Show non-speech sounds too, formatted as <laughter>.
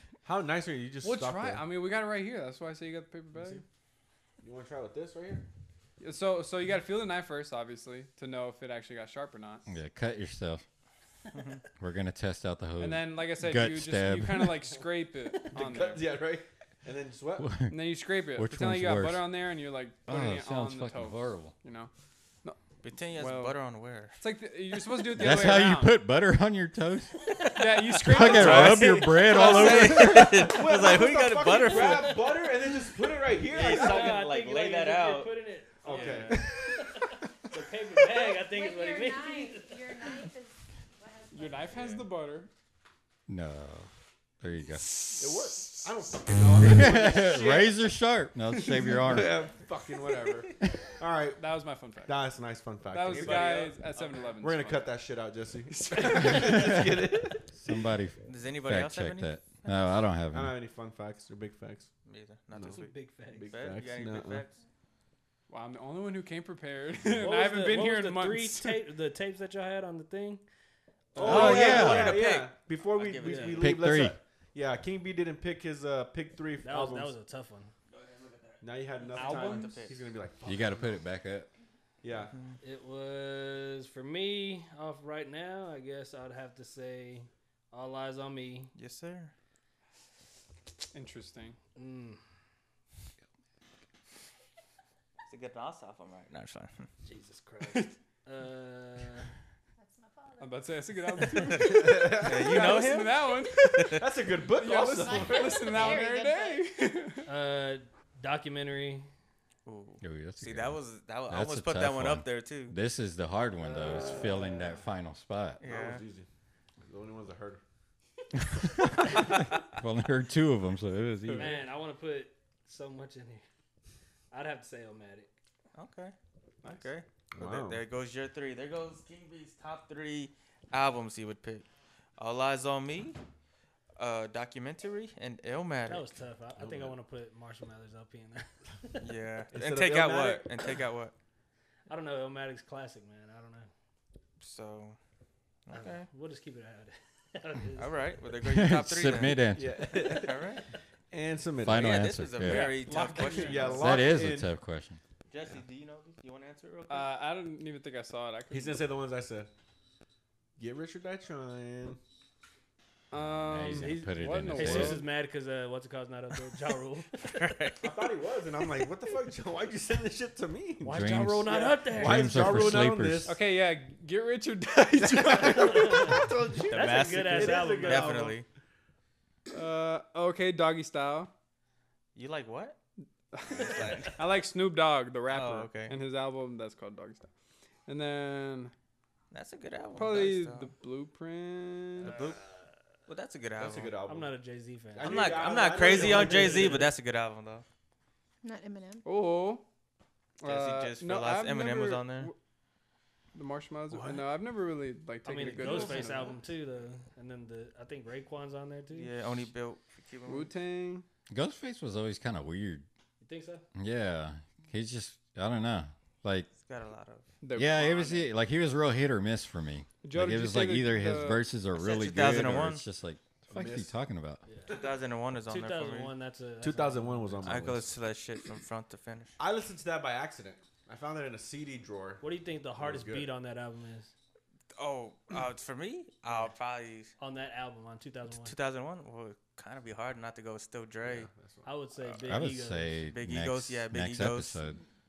How nice are you? You just We'll stop try. there. I mean, we got it right here. That's why I say you got the paper bag. You want to try with this right here? Yeah, So, so you got to feel the knife first, obviously, to know if it actually got sharp or not. yeah, cut <laughs> yourself. We're gonna test out the hose. And then, like I said, Gut you just stab. you kind of like scrape it on there, Yeah, right. And then just what? <laughs> and then you scrape it. Which Pretend like one's you got worse? butter on there, and you're like oh, putting it it sounds on the fucking toast. horrible. You know, Pretend he has Well- butter on where? it's like the, you're supposed to do it the That's other how way you around. put butter on your toast. Yeah, you scrape I it. gotta Right? rub your bread all <laughs> over. I was like, who you got a Fucking butter for? grab butter and then just put it right here. Yeah, oh, Like, so- I- Nah, I like, think, lay like, that you're out. Putting it <laughs> okay. the paper bag, I think is what he means. <laughs> Your knife has the butter. No, there you go. It works. <laughs> I don't fucking know. <laughs> Razor sharp. No, shave your arm. yeah, fucking <laughs> whatever. All right. That was my fun fact. That, That's a nice fun fact. was the Anybody guy else? at 7-Eleven. We're gonna cut that shit out, Jesse. Just kidding. Somebody Does anybody fact else have check any? that. No, I don't have I don't any. have any fun facts or big facts. Me either. Not this week. big facts. <laughs> Big Fed, facts. you got any big nuh-uh. facts? <laughs> Wow, I'm the only one who came prepared. <laughs> What and was I haven't the- been what here was the in months. <laughs> Three tape, the tapes that y'all had on the thing. Oh, yeah. yeah. wanted to pick. Before we, I'll give we, it to we you. leave, Pick let's, three. uh, yeah, King B didn't pick his uh, pick three That was, albums. that was a tough one. now you had enough time. Albums? He's gonna be like, Fuck. You got to put it back up. yeah. It was for me off right now. I guess I'd have to say, "All Eyes on Me." Yes, sir. Interesting. Mm, It's a good bounce off him, right? No, it's fine. <laughs> Jesus Christ. <laughs> uh, I'm about to say that's a good album. too. <laughs> you know listen to him? that one. That's a good <laughs> book. You gotta also. listen, listen to that one Very every day. good uh, documentary. <laughs> Ooh. Ooh, Oh, that's a See, good that one. was that. Was, I That's a almost put tough that one, one. up there too. This is the hard one though. Is filling that final spot. Yeah. That was easy. The only ones I heard. I've only heard two of them, so <laughs> it was easy. Man, I want to put so much in here. I'd have to say "Omatic." Okay. Okay. Well, Wow. there, there goes your three. There goes King B's top three albums he would pick. All Eyes on Me, uh, documentary, and Illmatic. That was tough. I, I think I want to put Marshall Mathers LP in there. <laughs> yeah. Instead and of take out what? Illmatic? And take out what? <laughs> I don't know. Illmatic's classic, man. I don't <laughs> know. So. I don't know. Uh, Okay. We'll just keep it out. it <laughs> is. All right. Well, there goes your <laughs> top three. then. Submit answer. Yeah. <laughs> All right. and submit. Final yeah, answer. this was a yeah. very tough question. Yeah, lock that is in. a tough question. Jesse, do you know? these? You want to answer it <laughs> real quick? Uh, I don't even think I saw it. I could, He's gonna say the ones I said. Get rich or die trying. um, he's gonna he's- put it what in the his Jesus world? is mad because uh, what's it called? Not up there. Ja Rule. I thought he was, and I'm like, what the fuck, Joe? Why'd you send this shit to me? Why is Dreams. Ja Rule not up <laughs> there? Why is Dreams are Ja for Rule not on sleepers. this? Okay, yeah, get rich or die. <laughs> <laughs> trying. I told you. That's a Massacre. It good ass is a album. good though. album. Definitely. uh, okay, doggy style. <laughs> You like what? I like Snoop Dogg, the rapper, okay. and his album that's called Doggy Style. And then That's a good album. probably That's, uh, the Blueprint. well, that's a good album. That's a good album. I'm not a Jay Z fan. I I'm knew not. you- I- I'm I not know crazy you on don't like Jay it. Z, but that's a good album though. Not Eminem. oh, Uh, Jesse just I've realized Eminem was never- on there. w- The Marshmallows. What? No, I've never really like I taken mean, a the good listen Ghostface to album too, though, and then the I think Raekwon's on there too. Yeah, only built. keep 'em- Wu Tang. Ghostface was always kind of weird. You think so? Yeah, he's just I don't know. Like It's got a lot of. yeah, it was e, like he was real hit or miss for me. Joe, like, did uh, it you was say like that either his the- verses are said really good or 2001. it's just like what the fuck are you talking about? 2001 is on there for me. 2001. That's a that's a- 2001 was on my I go list. to that shit from front to finish. I listened to that by accident. I found that in a CD drawer. What do you think the hardest good. beat on that album is? Oh, uh, for me, I'll probably On that album, on 2001, 2001 would kind of be hard not to go with Still Dre. I would Uh, say Big I would Ego. say Big next, Egos, yeah, Big next Egos. episode.